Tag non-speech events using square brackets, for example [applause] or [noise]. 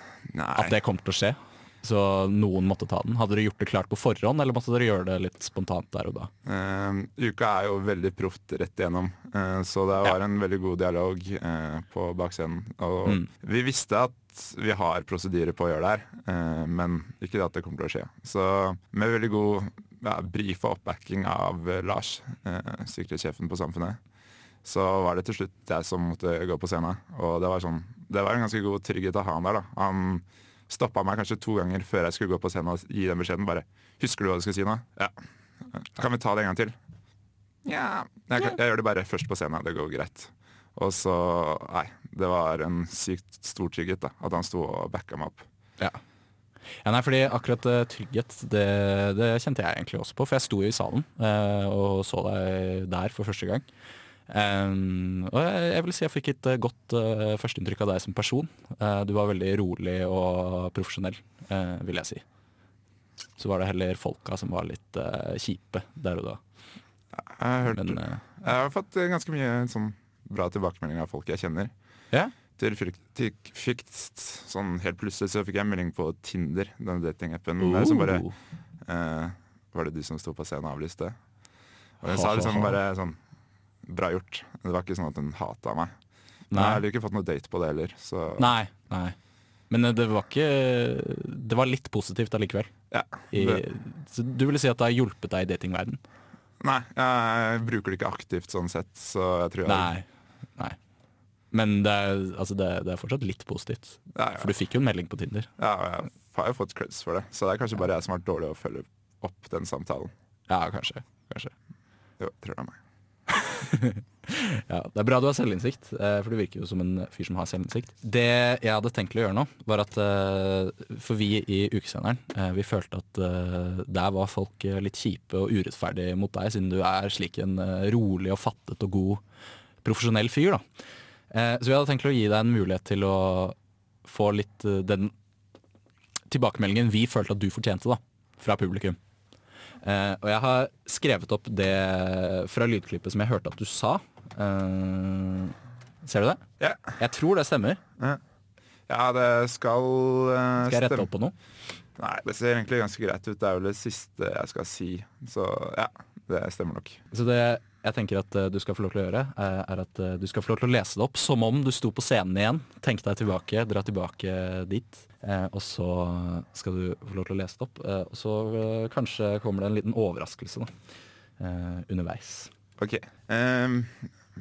Nei. at det kom til å skje? Så noen måtte ta den? Hadde dere gjort det klart på forhånd, eller måtte dere gjøre det litt spontant der og da? Eh, uka er jo veldig proft rett igjennom, eh, så det var en veldig god dialog eh, på bakscenen. Og Mm. vi visste at vi har prosedyrer på å gjøre det her, eh, men ikke at det kommer til å skje. Så med veldig god ja, brief og oppbacking av eh, Lars, eh, sikkerhetssjefen på Samfunnet, så var det til slutt jeg som måtte gå på scenen. Og det var, sånn, det var en ganske god trygghet å ha han der. da. Han stoppa meg kanskje to ganger før jeg skulle gå på scenen og gi den beskjeden. Bare 'Husker du hva du skal si nå?' Ja. Kan vi ta det en gang til? Ja. Jeg, kan- jeg gjør det bare først på scenen. Det går greit. Og så Nei. Det var en sykt stor trygghet da, at han sto og backa meg opp. Ja. ja nei, fordi akkurat eh, trygghet, det, det kjente jeg egentlig også på. For jeg sto jo i salen eh, og så deg der for første gang. Em, og jeg, jeg vil si jeg fikk et eh, godt eh, førsteinntrykk av deg som person. Eh, du var veldig rolig og profesjonell, eh, vil jeg si. Så var det heller folka som var litt eh, kjipe der og da. Jeg har, hørt, Men eh, jeg har fått eh, ganske mye sånn bra tilbakemeldinger av folk jeg kjenner. ja. Til frykt, til frykt, sånn Helt plutselig så fikk jeg en melding på Tinder, den datingappen. Uh, der som bare Oh. eh, Var det du som sto på scenen og avlyste? Og hun Ha, sa ha, liksom ha. bare sånn Bra gjort. Det var ikke sånn at hun hata meg. Men jeg nei, har ikke fått noe date på det heller. Så nei, nei. Men eh, det var ikke Det var litt positivt allikevel. Ja, I, det, så du ville si at det har hjulpet deg i datingverden? nei, jeg bruker det ikke aktivt sånn sett, så jeg tror jeg Nei. Nei. Men det er, altså det, er- det er fortsatt litt positivt. Ja, ja. For du fikk jo en melding på Tinder. Ja, jeg har jo fått creds for det, så det er kanskje bare jeg som har vært dårlig å følge opp den samtalen. Ja, kanskje. kanskje. Jo, jeg tror det er meg. [laughs] Ja, det er bra du har selvinnsikt, eh, for du virker jo som en fyr som har selvinnsikt. Det jeg hadde tenkt til å gjøre nå, var at eh, for vi i Ukesenderen, eh, vi følte at eh, der var folk eh, litt kjipe og urettferdige mot deg, siden du er slik en eh, rolig og fattet og god profesjonell fyr, da. Eh, Så vi hadde tenkt til å gi deg en mulighet til å få litt eh, den tilbakemeldingen vi følte at du fortjente da, fra publikum. Eh, og jeg har skrevet opp det fra lydklippet som jeg hørte at du sa. Eh, ser du det? Ja, Jeg tror det stemmer. ja det skal eh, Skal jeg rette stemme. opp på noe? Nei, det ser egentlig ganske greit ut. Det er vel det siste jeg skal si, så ja, det stemmer nok. Så det jeg tenker at eh, du skal få lov til å gjøre, eh, er at eh, du skal få lov til å lese det opp som om du sto på scenen igjen. Tenk deg tilbake, dra tilbake dit. eh, Og så skal du få lov til å lese det opp. eh, Og så eh, kanskje kommer det en liten overraskelse da, eh, underveis. Ok. ehm,